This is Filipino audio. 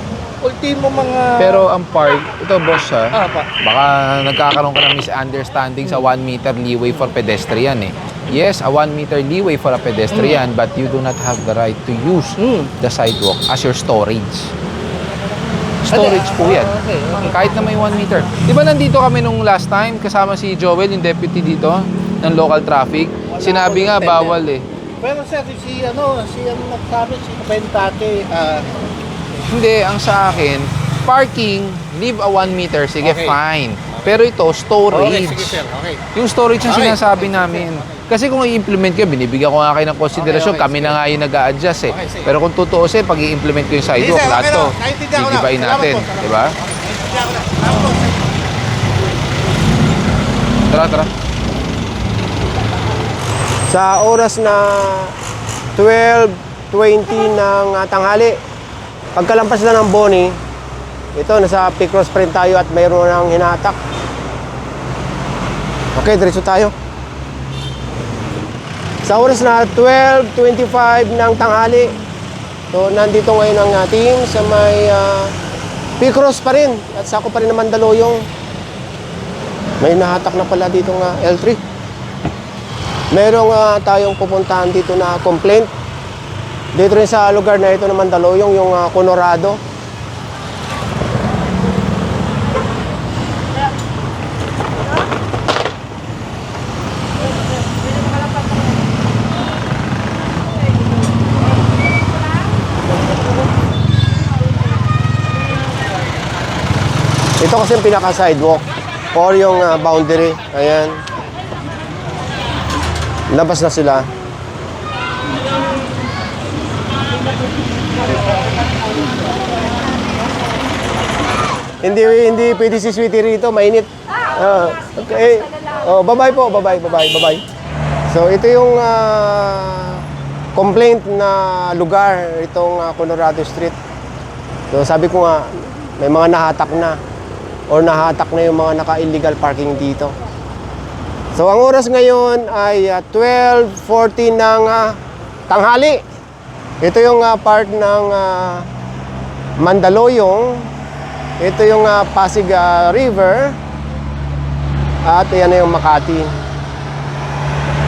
ultimo mga... Pero ang park, ito boss ha, Ah, pa. baka nagkakaroon ka ng misunderstanding sa 1 meter leeway for pedestrian eh. Yes, a 1 meter leeway for a pedestrian, but you do not have the right to use Mm. the sidewalk as your storage. Storage po yan. Ah, okay, okay. Kahit na may 1 meter. Di ba nandito kami nung last time, kasama si Joel, yung deputy dito, ng local traffic. Sinabi nga, po, bawal eh. Pero sir, si ano, si ano nagsabi, si Bentate, ah, Hindi, ang sa akin, parking, leave a 1 meter, sige, Okay. fine. Pero ito, storage. okay, sige sir, okay. Yung storage ang Okay. sinasabi namin. Kasi kung i-implement ko, binibigyan ko nga kayo ng konsiderasyon, Okay, okay, kami sige. na nga yung nag-a-adjust eh. Okay, sige. Pero kung tutuusin, pag i-implement ko yung sidewalk, sir, lahat okay to, gigibain natin. Di ba? Sir. Tara, tara. Sa oras na 12.20 ng ah, tanghali, pagkalampas na ng Boni, ito, nasa Picross pa rin tayo at mayroon ng hinatak. Okay, diretso tayo. Sa oras na 12.25 ng tanghali, so nandito ngayon ang ah, team sa may uh, Picross pa rin at sako pa rin ng Mandaluyong. May nahatak na pala dito nga L3. Meron nga tayong pupuntahan dito na complaint. Dito rin sa lugar na ito ng Mandaluyong, yung uh, Colorado. Ito kasi yung pinaka-sidewalk or yung uh, boundary. Ayan. Labas na sila. Hindi hindi pwede si Sweetie rito, mainit. Ah, okay. Oh, bye-bye po, bye-bye, bye-bye, bye-bye. So ito yung ah, complaint na lugar itong ah, Colorado Street. So sabi ko nga may mga nahatak na or nahatak na yung mga naka-illegal parking dito. So ang oras ngayon ay ah, 12:40 ng ah, tanghali. Ito yung ah, part ng ah, Mandaluyong. Ito yung ah, Pasig ah, River. At yan na yung Makati.